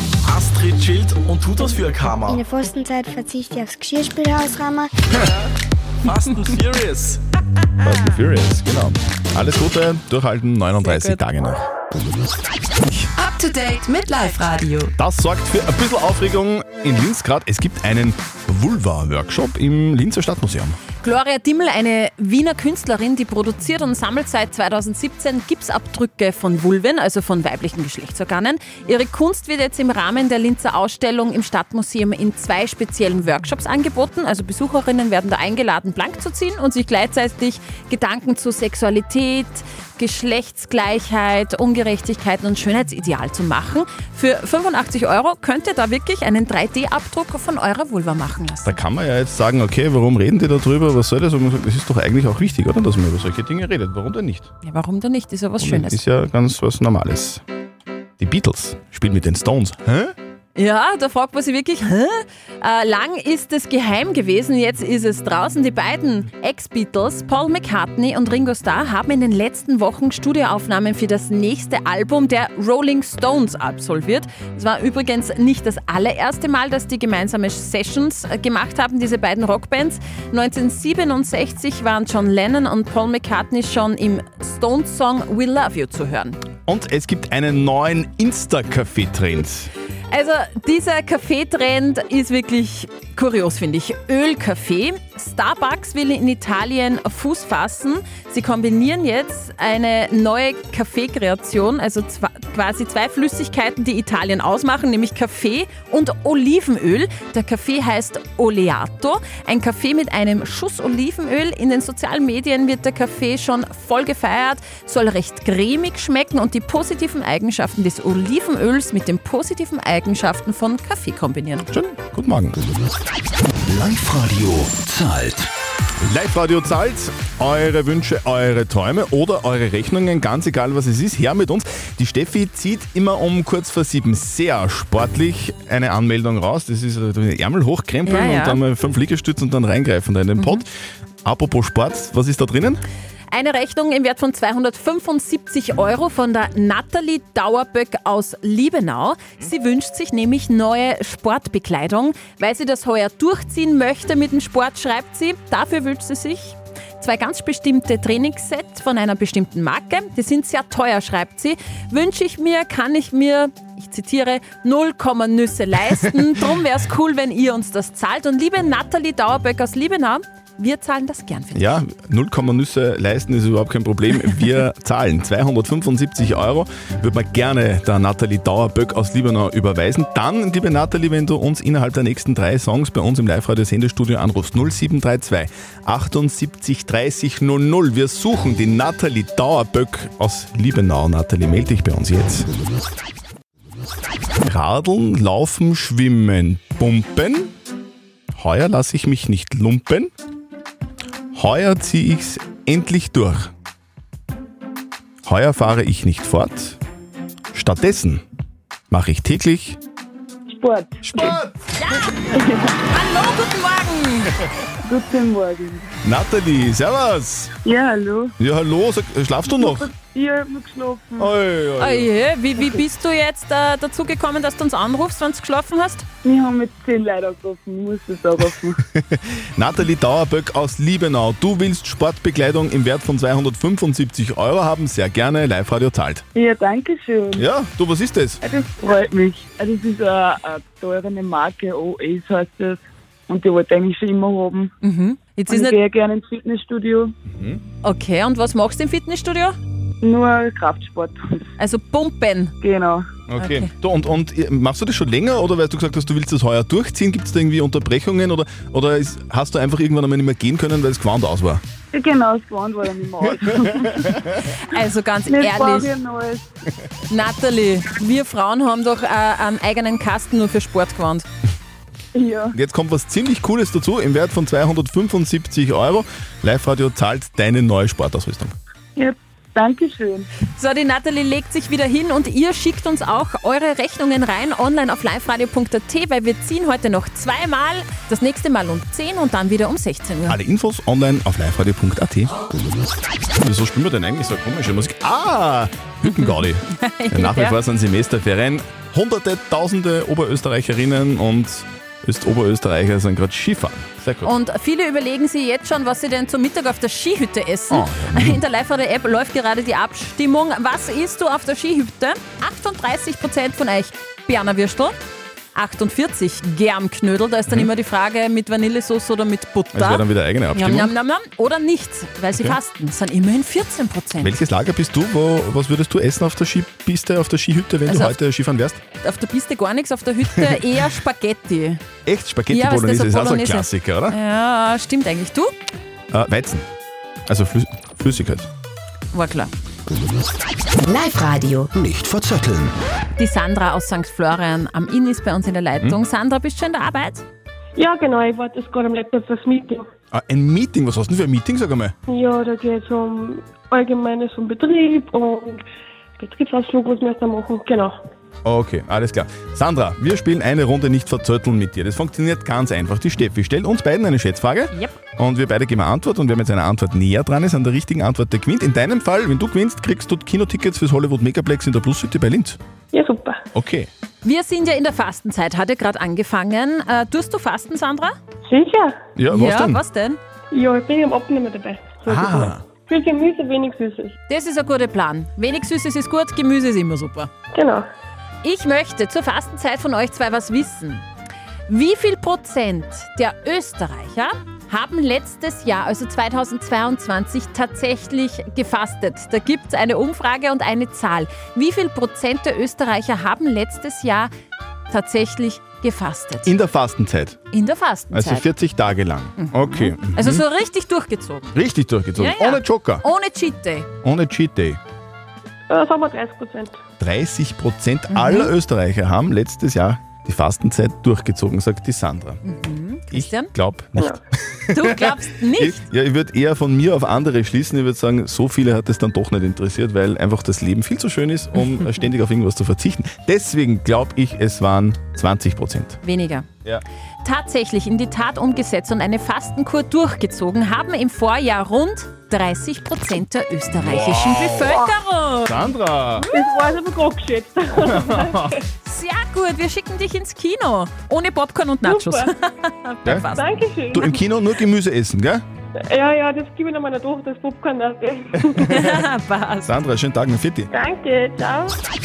Astrid chillt und tut was für ihr Karma. In der Fastenzeit verzichte ich aufs Geschirrspülhausrahmen. Fast and Furious. Fast and Furious, genau. Alles Gute, durchhalten, 39 Tage noch. Up to date mit Live Radio. Das sorgt für ein bisschen Aufregung in Linz gerade. Es gibt einen Vulva-Workshop im Linzer Stadtmuseum. Gloria Dimmel, eine Wiener Künstlerin, die produziert und sammelt seit 2017 Gipsabdrücke von Vulven, also von weiblichen Geschlechtsorganen. Ihre Kunst wird jetzt im Rahmen der Linzer Ausstellung im Stadtmuseum in zwei speziellen Workshops angeboten. Also Besucherinnen werden da eingeladen, blank zu ziehen und sich gleichzeitig Gedanken zu Sexualität, Geschlechtsgleichheit, Ungerechtigkeiten und Schönheitsideal zu machen. Für 85 Euro könnt ihr da wirklich einen 3D-Abdruck von eurer Vulva machen lassen. Da kann man ja jetzt sagen, okay, warum reden die darüber? Was soll das? Aber man sagt, das ist doch eigentlich auch wichtig, oder? Dass man über solche Dinge redet. Warum denn nicht? Ja, warum denn nicht? Ist ja was Schönes. Ist ja ganz was Normales. Die Beatles spielen mit den Stones. Hä? Ja, da fragt man sich wirklich, hä? Äh, lang ist es geheim gewesen, jetzt ist es draußen. Die beiden Ex-Beatles, Paul McCartney und Ringo Starr, haben in den letzten Wochen Studioaufnahmen für das nächste Album der Rolling Stones absolviert. Es war übrigens nicht das allererste Mal, dass die gemeinsame Sessions äh, gemacht haben, diese beiden Rockbands. 1967 waren John Lennon und Paul McCartney schon im Stones-Song We Love You zu hören. Und es gibt einen neuen Insta-Café-Trend. Also dieser Kaffeetrend ist wirklich kurios, finde ich. Ölkaffee. Starbucks will in Italien Fuß fassen. Sie kombinieren jetzt eine neue Kaffeekreation, also zwa- quasi zwei Flüssigkeiten, die Italien ausmachen, nämlich Kaffee und Olivenöl. Der Kaffee heißt Oleato, ein Kaffee mit einem Schuss Olivenöl. In den sozialen Medien wird der Kaffee schon voll gefeiert, soll recht cremig schmecken und die positiven Eigenschaften des Olivenöls mit den positiven Eigenschaften von Kaffee kombinieren. Schön, guten Morgen. Live-Radio zahlt. Live-Radio zahlt eure Wünsche, eure Träume oder eure Rechnungen, ganz egal was es ist, her mit uns. Die Steffi zieht immer um kurz vor sieben sehr sportlich eine Anmeldung raus. Das ist äh, den Ärmel hochkrempeln Ja, Mhm. ja. und dann mal fünf Liegestütze und dann reingreifen da in den Pott. Apropos Sport, was ist da drinnen? Eine Rechnung im Wert von 275 Euro von der Nathalie Dauerböck aus Liebenau. Sie wünscht sich nämlich neue Sportbekleidung. Weil sie das heuer durchziehen möchte mit dem Sport, schreibt sie, dafür wünscht sie sich zwei ganz bestimmte Trainingssets von einer bestimmten Marke. Die sind sehr teuer, schreibt sie. Wünsche ich mir, kann ich mir, ich zitiere, 0, Nüsse leisten. Drum wäre es cool, wenn ihr uns das zahlt. Und liebe Nathalie Dauerböck aus Liebenau, wir zahlen das gern für dich. Ja, 0, Nüsse leisten ist überhaupt kein Problem. Wir zahlen 275 Euro. Würde man gerne der Nathalie Dauerböck aus Liebenau überweisen. Dann, liebe Nathalie, wenn du uns innerhalb der nächsten drei Songs bei uns im Live-Radio-Sendestudio anrufst, 0732 78 30 00. Wir suchen die Nathalie Dauerböck aus Liebenau. Nathalie, melde dich bei uns jetzt. Radeln, Laufen, Schwimmen, Pumpen. Heuer lasse ich mich nicht lumpen. Heuer ziehe ich's endlich durch. Heuer fahre ich nicht fort. Stattdessen mache ich täglich Sport. Sport! Ja! Hallo, guten Morgen! Guten Morgen. Nathalie. Servus! Ja, hallo. Ja, hallo, sag, äh, schlafst du noch? Ja, ich hab mich geschlafen. Oi, Oh je, wie, wie bist du jetzt äh, dazu gekommen, dass du uns anrufst, wenn du geschlafen hast? Wir haben jetzt zehn Leute angerufen, ich muss das anrufen. Nathalie Dauerböck aus Liebenau. Du willst Sportbekleidung im Wert von 275 Euro haben. Sehr gerne. Live-Radio zahlt. ja, danke schön. Ja, du, was ist das? Ja, Das freut mich. Ja, Das ist eine, eine teure Marke, OS heißt das. Und die wollte ich eigentlich schon immer haben. Jetzt und ist ich nicht- gehe gerne ins Fitnessstudio. Okay, und was machst du im Fitnessstudio? Nur Kraftsport. Also Pumpen. Genau. Okay. Du, und, und äh, machst du das schon länger oder weil du gesagt hast, du willst das heuer durchziehen? Gibt es da irgendwie Unterbrechungen oder, oder ist, hast du einfach irgendwann einmal nicht mehr gehen können, weil es gewandt aus war? Ja, genau, das gewohnt war dann immer aus. Genau. Also ganz Jetzt brauche ich ehrlich, ein neues. Nathalie, wir Frauen haben doch äh, einen eigenen Kasten nur für Sport gewandt. Ja. Und Jetzt kommt was ziemlich Cooles dazu im Wert von 275 Euro. Live-Radio zahlt deine neue Sportausrüstung. Ja, danke schön. So, die Nathalie legt sich wieder hin und ihr schickt uns auch eure Rechnungen rein online auf liveradio.at, weil wir ziehen heute noch zweimal, das nächste Mal um 10 und dann wieder um 16 Uhr. Alle Infos online auf liveradio.at. Wieso spielen wir denn eigentlich so komische Musik? Ah, Hüttengaudi. Ja, nach wie Ja. vor sind Semesterferien. Hunderte, tausende Oberösterreicherinnen und Öst-Oberösterreicher sind gerade Skifahren. Sehr gut. Und viele überlegen sich jetzt schon, was sie denn zum Mittag auf der Skihütte essen. Oh, In der Live-Radio-App läuft gerade die Abstimmung. Was isst du auf der Skihütte? 38% von euch Berner Würstel. 48 Germknödel. Da ist dann Mhm. immer die Frage mit Vanillesoße oder mit Butter. Das wäre dann wieder eigene Abstimmung. Nam, nam, nam, nam. Oder nicht, weil sie Okay. fasten. Das sind immerhin 14 Prozent. Welches Lager bist du? Wo, was würdest du essen auf der Skipiste, auf der Skihütte, wenn Also du auf- heute Skifahren wärst? Auf der Piste gar nichts, auf der Hütte eher Spaghetti. Echt? Spaghetti Ja, was ist das, Bolognese so ist auch so ein Bolognese? Klassiker, oder? Ja, stimmt eigentlich. Du? Äh, Weizen. Also Flüss Flüssigkeit. War klar. Live-Radio. Nicht verzetteln. Die Sandra aus St. Florian am Inn ist bei uns in der Leitung. Mhm. Sandra, bist du in der Arbeit? Ja, genau, ich warte jetzt gerade am Laptop fürs Meeting. Ah, ein Meeting, was hast du denn für ein Meeting, sag einmal? Ja, da geht es um Allgemeines vom Betrieb und Betriebsausflug, was wir jetzt da machen. Genau. Okay, alles klar. Sandra, wir spielen eine Runde nicht verzötteln mit dir. Das funktioniert ganz einfach. Die Steffi stellt uns beiden eine Schätzfrage Yep. und wir beide geben eine Antwort und wer mit seiner Antwort näher dran ist, an der richtigen Antwort, der gewinnt. In deinem Fall, wenn du gewinnst, kriegst du Kinotickets fürs Hollywood Megaplex in der Plus-City bei Linz. Ja, super. Okay. Wir sind ja in der Fastenzeit, hat ja gerade angefangen. Äh, tust du Fasten, Sandra? Sicher. Ja, was denn? was denn? Ja, ich bin am Abnehmen dabei. Ah. Viel Gemüse, wenig Süßes. Das ist ein guter Plan. Wenig Süßes ist gut, Gemüse ist immer super. Genau. Ich möchte zur Fastenzeit von euch zwei was wissen. Wie viel Prozent der Österreicher haben letztes Jahr, also 2022, tatsächlich gefastet? Da gibt es eine Umfrage und eine Zahl. Wie viel Prozent der Österreicher haben letztes Jahr tatsächlich gefastet? In der Fastenzeit. In der Also Fastenzeit. 40 Tage lang. Okay. Mhm. Also so richtig durchgezogen. Richtig durchgezogen. Ja, Oh. ja. Ohne Joker. Ohne Cheat Day. Ohne Cheat Day. Äh, sagen wir 30 Prozent. 30 Prozent Mhm. aller Österreicher haben letztes Jahr die Fastenzeit durchgezogen, sagt die Sandra. Mhm. Christian? Ich glaube nicht. Du glaubst nicht. Ich, ja, ich würde eher von mir auf andere schließen. Ich würde sagen, so viele hat es dann doch nicht interessiert, weil einfach das Leben viel zu schön ist, um ständig auf irgendwas zu verzichten. Deswegen glaube ich, es waren 20 Prozent. Weniger. Ja. tatsächlich in die Tat umgesetzt und eine Fastenkur durchgezogen haben im Vorjahr rund 30 Prozent der österreichischen Wow. Bevölkerung. Sandra! Das war jetzt aber grob geschätzt. Sehr gut, wir schicken dich ins Kino. Ohne Popcorn und Nachos. Gell? Dankeschön. Du im Kino nur Gemüse essen, gell? Ja, ja, das gebe ich noch meiner Tochter, das Popcorn. Passt. Sandra, schönen Tag, ein Fitti. Danke, ciao.